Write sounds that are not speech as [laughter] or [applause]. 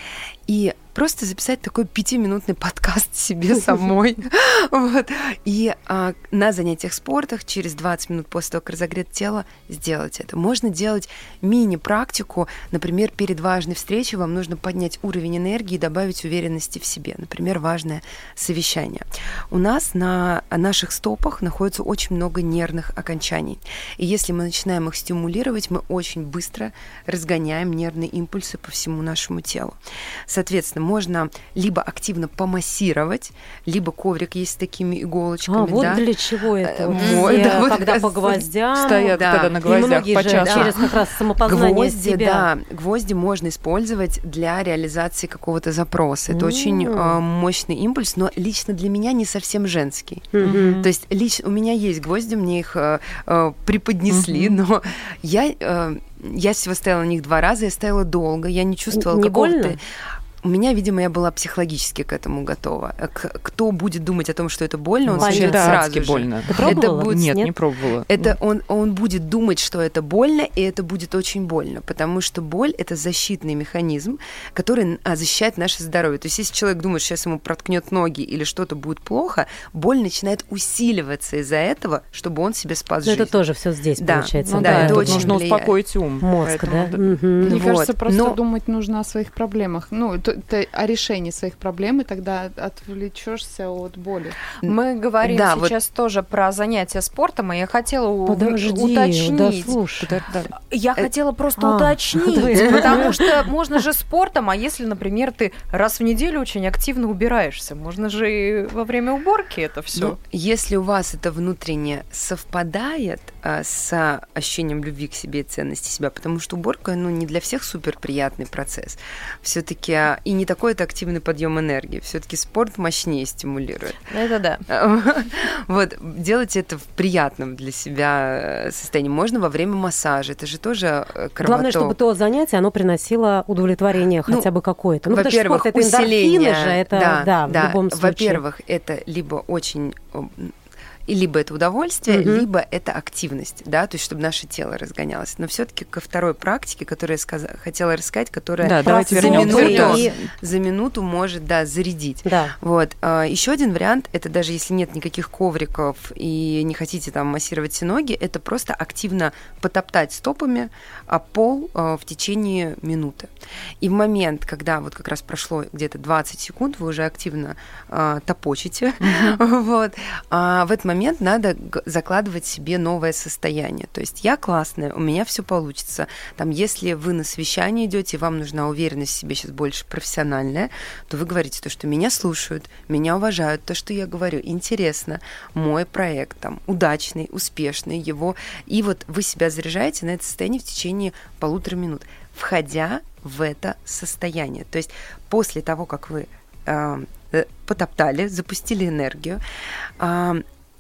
И просто записать такой пятиминутный подкаст [laughs] себе [laughs] самой. Вот. И а, на занятиях спортах через 20 минут после того, как разогрет тело, сделать это. Можно делать мини-практику, например, перед важной встречей вам нужно поднять уровень энергии и добавить уверенности в себе. Например, важное совещание. У нас на наших стопах находится очень много нервных окончаний. И если мы начинаем их стимулировать, мы очень быстро разгоняем нервные импульсы по всему нашему телу. Соответственно, можно либо активно помассировать, либо коврик есть с такими иголочками. А, вот да. для чего это? Э, Вот мой, все, да, вот когда по гвоздям. Стоят, Да. когда на гвоздях по же часу. через как раз самопознание Гвозди, себя. да, гвозди можно использовать для реализации какого-то запроса. Это очень М. э, мощный импульс, но лично для меня не совсем женский. Мгм. То есть лично у меня есть гвозди, мне их э, э, преподнесли, но я э, я всего ставила на них два раза, я ставила долго, я не чувствовала Не какого-то. больно? У меня, видимо, я была психологически к этому готова. Э, К- кто будет думать о том, что это больно, он Понятно. это сразу адски же. больно. Ты пробовала? будет- Нет, Нет? не пробовала. Это он, он будет думать, что это больно, и это будет очень больно, потому что боль – это защитный механизм, который а, защищает наше здоровье. То есть если человек думает, что сейчас ему проткнет ноги или что-то будет плохо, боль начинает усиливаться из-за этого, чтобы он себе спас Но жизнь. это тоже все здесь Да. получается. Ну да, да, это очень нужно влияет. успокоить ум. Мозг, Поэтому да? да. Мгм. Мне Вот. кажется, просто Но- думать нужно о своих проблемах. Ну, то- то- о решении своих проблем, и тогда отвлечешься от боли. Мы говорим Да, вот- сейчас тоже про занятия спортом, и я хотела Подожди, уточнить. да слушай. Я Э, хотела просто а, уточнить, давайте. потому что можно же спортом, а если, например, ты раз в неделю очень активно убираешься, можно же и во время уборки это все. Ну, если у вас это внутренне совпадает а, с ощущением любви к себе и ценности себя, потому что уборка, ну, не для всех супер приятный процесс. Все-таки и не такой это активный подъем энергии. Все-таки спорт мощнее стимулирует. это да. [laughs] Вот, делайте это в приятном для себя э, состоянии. Можно во время массажа. Это же тоже э, кровоток. Главное, чтобы то занятие, оно приносило удовлетворение Ну, хотя бы какое-то. Ну, Во-первых, усиление. же, это да, в любом случае. Во-первых, это либо очень и либо это удовольствие, Мгм. либо это активность, да, то есть чтобы наше тело разгонялось. Но все-таки ко второй практике, которую я сказа- хотела рассказать, которая Да, давайте за минуту, И- за минуту может, да, зарядить. Да. Вот. Еще один вариант, это даже если нет никаких ковриков и не хотите там массировать все ноги, это просто активно потоптать стопами а пол а, в течение минуты. И в момент, когда вот как раз прошло где-то 20 секунд, вы уже активно а, топочете, [laughs] вот, а в этот момент надо закладывать себе новое состояние. То есть я классная, у меня все получится. Там, если вы на совещание идете, вам нужна уверенность в себе сейчас больше профессиональная, то вы говорите то, что меня слушают, меня уважают, то, что я говорю, интересно, мой проект там удачный, успешный, его, и вот вы себя заряжаете на это состояние в течение полутора минут, входя в это состояние. То есть после того, как вы э, э, потоптали, запустили энергию, а,